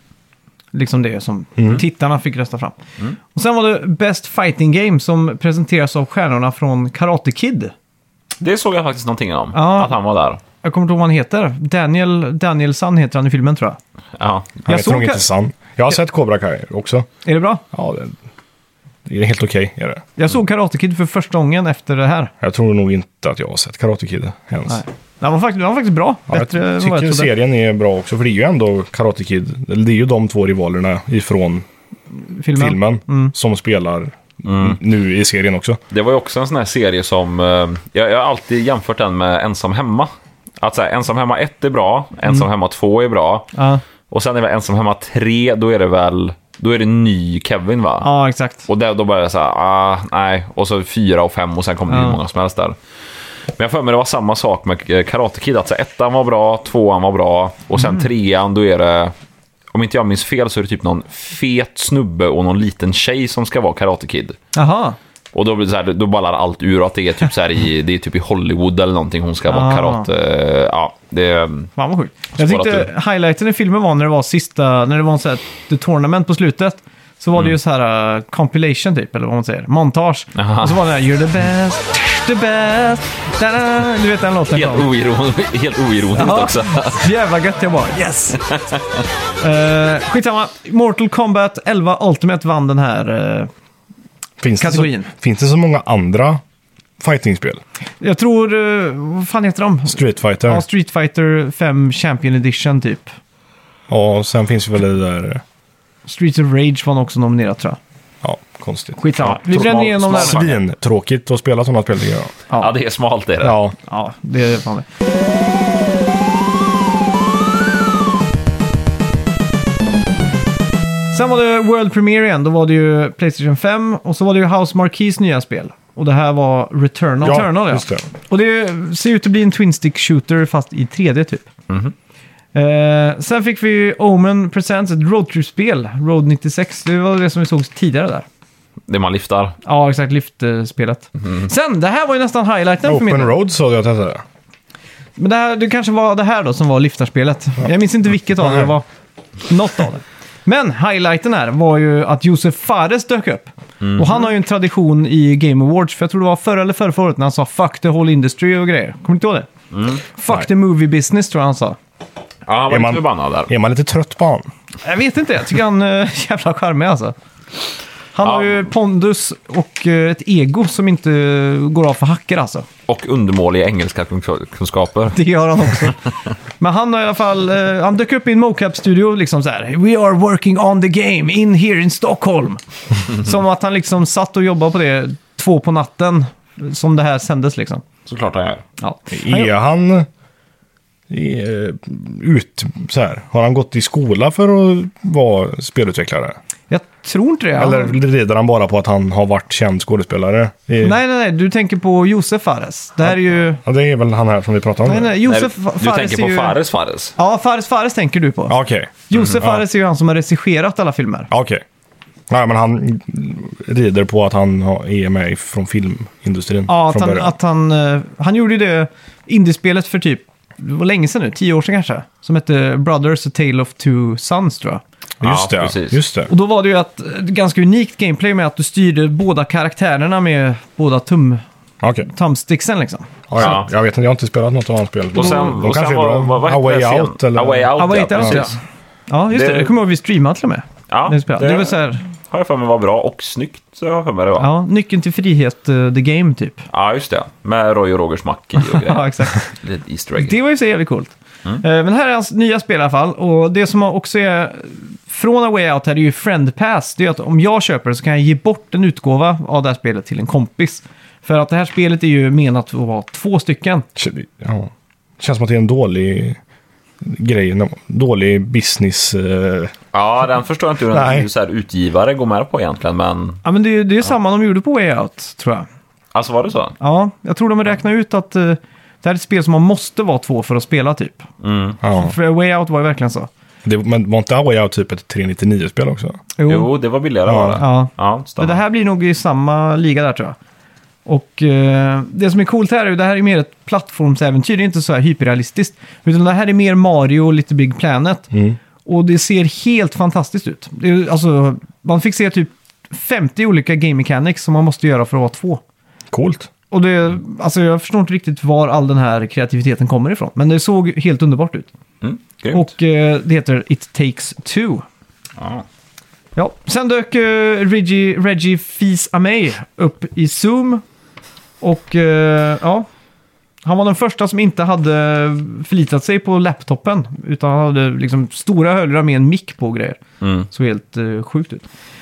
Liksom det som Mm. tittarna fick rösta fram. Och sen var det Best Fighting Game som presenteras av stjärnorna från Karate Kid. Det såg jag faktiskt någonting om. Ja. Att han var där. Jag kommer inte ihåg vad han heter. Daniel Danielson heter han i filmen tror jag. Ja. Han Jag heter såg nog ka- inte San. Jag har sett Cobra Kai också. Är det bra? Ja, det, det är helt okej. är det. Jag såg Karate Kid för första gången efter det här. jag tror nog inte att jag har sett Karate Kid ens. Nej. Den var faktiskt, den var faktiskt bra. Ja, jag Bättre än vad tycker jag trodde. serien är bra också, för det är ju ändå Karate Kid. Eller det är ju de två rivalerna ifrån Filmen. filmen Mm. som spelar nu i serien också. Det var ju också en sån här serie som... eh, Jag, jag har alltid jämfört den med Ensam Hemma. Att så här, Ensam Hemma 1 är bra, Ensam Hemma 2 är bra. Ja. Och sen är det Ensam Hemma 3, då är det väl... Då är det ny Kevin va? ja, exakt. Och där, då började jag så här, ah, nej. Och så fyra och fem och sen kom det hur Ja. många som helst där. Men jag har för mig det var samma sak med eh, Karate Kid. Att så här, ettan var bra, tvåan var bra och Mm. sen trean då är det... Om inte jag minns fel så är det typ någon fet snubbe och någon liten tjej som ska vara Karate Kid. Jaha. Och då, blir det så här, då ballar allt ur och att det är typ, så här i, det är typ i Hollywood eller någonting hon ska vara Ah. karate... Ja, det... mm, Fan vad sjukt. Jag Spårat tyckte highlighten i filmen var när det var sista, när det var en sån här the tournament på slutet. Så Mm. var det ju så här uh, compilation typ, eller vad man säger. Montage. Aha. Och så var det här You're the best, the best. Da -da. Du vet den låten. Helt, kom. oiron- helt oironiskt Ja. också. Så jävla gött jag bara. Yes! uh, skitsamma. Mortal Kombat 11 Ultimate vann den här. eh, Finns det, så, Kategorin. finns det så många andra fightingspel? jag tror, eh, vad fan heter de? Street Fighter. Ja, Street Fighter 5 Champion Edition typ. Ja, och sen finns ju väl det där... Streets of Rage var också nominerad tror jag. Ja, konstigt. Skitsamma. Ja, Vi bränner smal- igenom det här nu. smal- Svintråkigt att spela sådana spel tycker jag. Ja, det är smalt det är det. Ja, Ja, det är fan det. Sen var det World Premiere igen. Då var det ju Playstation 5 och så var det ju House Marquis nya spel. Och det här var Return of Ja, Turnal. just det. Och det ser ut att bli en Twin Stick Shooter fast i 3D typ. Mhm. Eh, sen fick vi ju Omen Presents, ett roadtrip-spel. Road 96. Det var det som vi såg tidigare där. Det man lyftar. Ja, exakt. Lyft-spelet. Sen, det här var ju nästan highlighten för min Mhm. Open Road sa jag att jag testade. Men det, här, det kanske var det här då som var lyftarspelet. Jag minns inte vilket av det det var. Något av det. Men highlighten här var ju att Josef Fares dök upp. Och han har ju en tradition i Game Awards, för jag tror det var förra eller förra året när han sa “Fuck the whole industry” och grejer. Kommer du inte ihåg det? “Fuck Nej. the movie business” tror jag han sa. Ja, han var Är inte man- förbannad där. Är man lite trött på han? Jag vet inte, jag tycker han är jävla charmig alltså. Han Ja. har ju pondus och eh, ett ego som inte går av för hacker alltså. Och undermåliga engelska kun- kunskaper. Det gör han också. Men han har i alla fall, eh, han dök upp i en mocap-studio liksom så här. We are working on the game in here in Stockholm. som att han liksom satt och jobbade på det två på natten som det här sändes liksom. Såklart han gör. Ja. Han, Är han... är- ut, så här. Har han gått i skola för att vara spelutvecklare? jag tror inte det. Han- Eller rider han bara på att han har varit känd skådespelare? I, Nej, nej, nej. Du tänker på Josef Fares. Det här är ju... Ja, det är väl han här som vi pratar om? Nej, nu. nej. Nej, Josef Fares du tänker på är ju... Fares Fares? Ja, Fares Fares tänker du på. Ja, Okej. Josef Fares är ju han som har regisserat alla filmer. Ja, Okej. Nej, men han rider på att han har- är med från filmindustrin Ja, att från han, början. att han, eh, han gjorde ju det indiespelet för typ, det var länge sedan nu, tio år sedan kanske. Som hette Brothers A Tale of Two Sons tror jag. Just Ja, det, precis. just det. Och då var det ju att, eh, ganska unikt gameplay med att du styrde båda karaktärerna med båda tum, Okej. thumbsticksen liksom. Ja. Ja, ja. Jag vet inte, jag har inte spelat något av hans spel. Och sen, De och sen kanske var, är bra. vad, vad A hette Way det Out sen? eller? A Way Out, Ja, vad heter den? precis. Ja, ja just det. Det- Det kommer jag ihåg vi streamade till och med. Ja, När vi spelade. det- det var så här, Har jag för mig var bra och snyggt, så har jag för mig det var. Ja, ja, nyckeln till frihet, eh, the game typ. just det. Med Roy och Rogers Mackie och Ja, grejer. exakt. Lite Easter egg. Det var ju så jävligt coolt. Eh, Men här är hans nya spel i alla fall. Och det som också är från A Way Out här är ju Friend Pass. Det är att om jag köper det så kan jag ge bort en utgåva av det här spelet till en kompis. För att det här spelet är ju menat att vara två stycken. Ja. Känns som att det är en dålig grej, en dålig business. eh, Ja, den förstår jag inte hur en Nej. hur så här, utgivare går med på egentligen, men... Ja, men det är ju det är ju samma de gjorde på Way Out, tror jag. Alltså var det så? Ja, jag tror de har räknat ut att eh, det här är ett spel som man måste vara två för att spela, typ. Ja. För A Way Out var ju verkligen så. Det, men var inte A Way Out typ ett 399-spel också? Jo, det var billigare Ja. var det. Ja. ja Men stämmer. det här blir nog i samma liga där, tror jag. Och eh, det som är coolt här är ju det här är mer ett plattformsäventyr. Det är inte så här hyperrealistiskt. Utan det här är mer Mario och lite Big Planet. Och det ser helt fantastiskt ut. Det är, ju- alltså, man fick se typ 50 olika game mechanics som man måste göra för att vara två. Coolt. Och det, alltså jag förstår inte riktigt var all den här kreativiteten kommer ifrån. Men det såg helt underbart ut. Mm, grymt. Och eh, det heter It Takes Two. Ja. Ja, sen dök eh, Reggie, Reggie Fils-Aimé upp i Zoom. Och eh, ja, han var den första som inte hade förlitat sig på laptopen. Utan han hade liksom stora hörlurar med en mick på och grejer. Mm. Såg helt eh, sjukt ut.